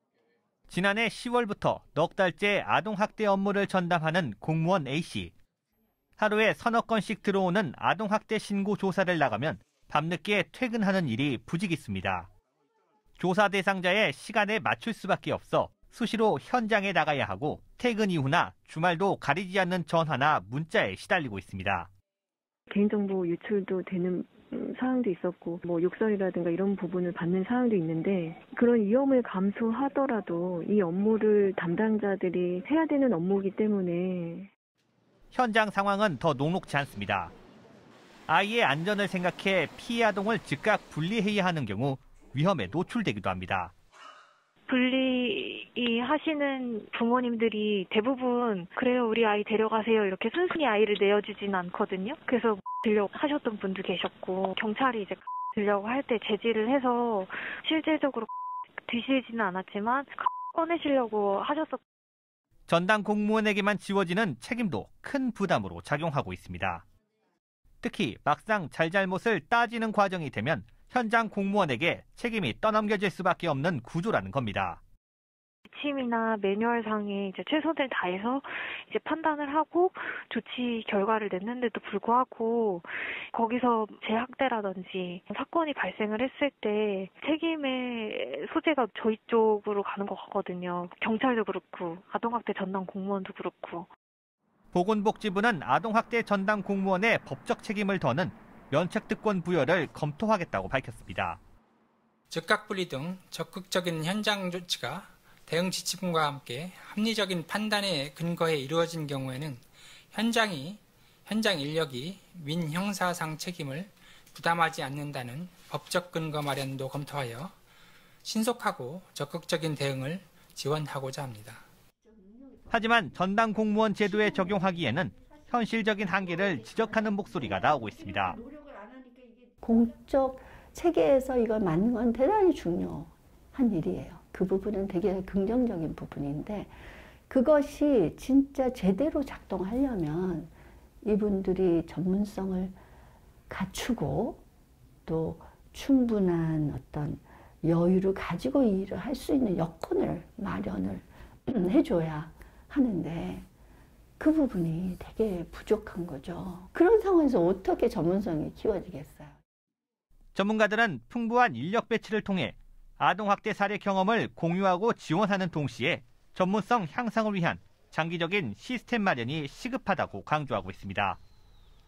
지난해 10월부터 넉 달째 아동학대 업무를 전담하는 공무원 A씨. 하루에 서너 건씩 들어오는 아동학대 신고 조사를 나가면 밤늦게 퇴근하는 일이 부지기습니다. 조사 대상자의 시간에 맞출 수밖에 없어 수시로 현장에 나가야 하고 퇴근 이후나 주말도 가리지 않는 전화나 문자에 시달리고 있습니다. 개인정보 유출도 되는 사항도 있었고 뭐 욕설이라든가 이런 부분을 받는 사항도 있는데 그런 위험을 감수하더라도 이 업무를 담당자들이 해야 되는 업무이기 때문에 현장 상황은 더 녹록지 않습니다. 아이의 안전을 생각해 피해 아동을 즉각 분리해야 하는 경우 위험에 노출되기도 합니다. 분리 하시는 부모님들이 대부분 그래요 우리 아이 데려가세요 이렇게 순순히 아이를 내어주진 않거든요. 그래서 들려고 하셨던 분도 계셨고 경찰이 이제 들려고 할 때 제지를 해서 실질적으로 드시지는 않았지만 꺼내시려고 하셨었. 전담 공무원에게만 지워지는 책임도 큰 부담으로 작용하고 있습니다. 특히 막상 잘잘못을 따지는 과정이 되면 현장 공무원에게 책임이 떠넘겨질 수밖에 없는 구조라는 겁니다. 지침이나 매뉴얼상에 이제 최선을 다해서 이제 판단을 하고 조치 결과를 냈는데도 불구하고 거기서 재학대라든지 사건이 발생을 했을 때 책임의 소재가 저희 쪽으로 가는 것 같거든요. 경찰도 그렇고 아동학대 전담 공무원도 그렇고. 보건복지부는 아동학대 전담 공무원의 법적 책임을 더는 면책특권 부여를 검토하겠다고 밝혔습니다. 즉각 분리 등 적극적인 현장 조치가 대응 지침과 함께 합리적인 판단에 근거해 이루어진 경우에는 현장이 현장 인력이 민 형사상 책임을 부담하지 않는다는 법적 근거 마련도 검토하여 신속하고 적극적인 대응을 지원하고자 합니다. 하지만 전담 공무원 제도에 적용하기에는 현실적인 한계를 지적하는 목소리가 나오고 있습니다. 공적 체계에서 이걸 맞는 건 대단히 중요한 일이에요. 그 부분은 되게 긍정적인 부분인데 그것이 진짜 제대로 작동하려면 이분들이 전문성을 갖추고 또 충분한 어떤 여유를 가지고 일을 할 수 있는 여건을 마련을 해줘야 하는데 그 부분이 되게 부족한 거죠. 그런 상황에서 어떻게 전문성이 키워지겠어요? 전문가들은 풍부한 인력 배치를 통해 아동학대 사례 경험을 공유하고 지원하는 동시에 전문성 향상을 위한 장기적인 시스템 마련이 시급하다고 강조하고 있습니다.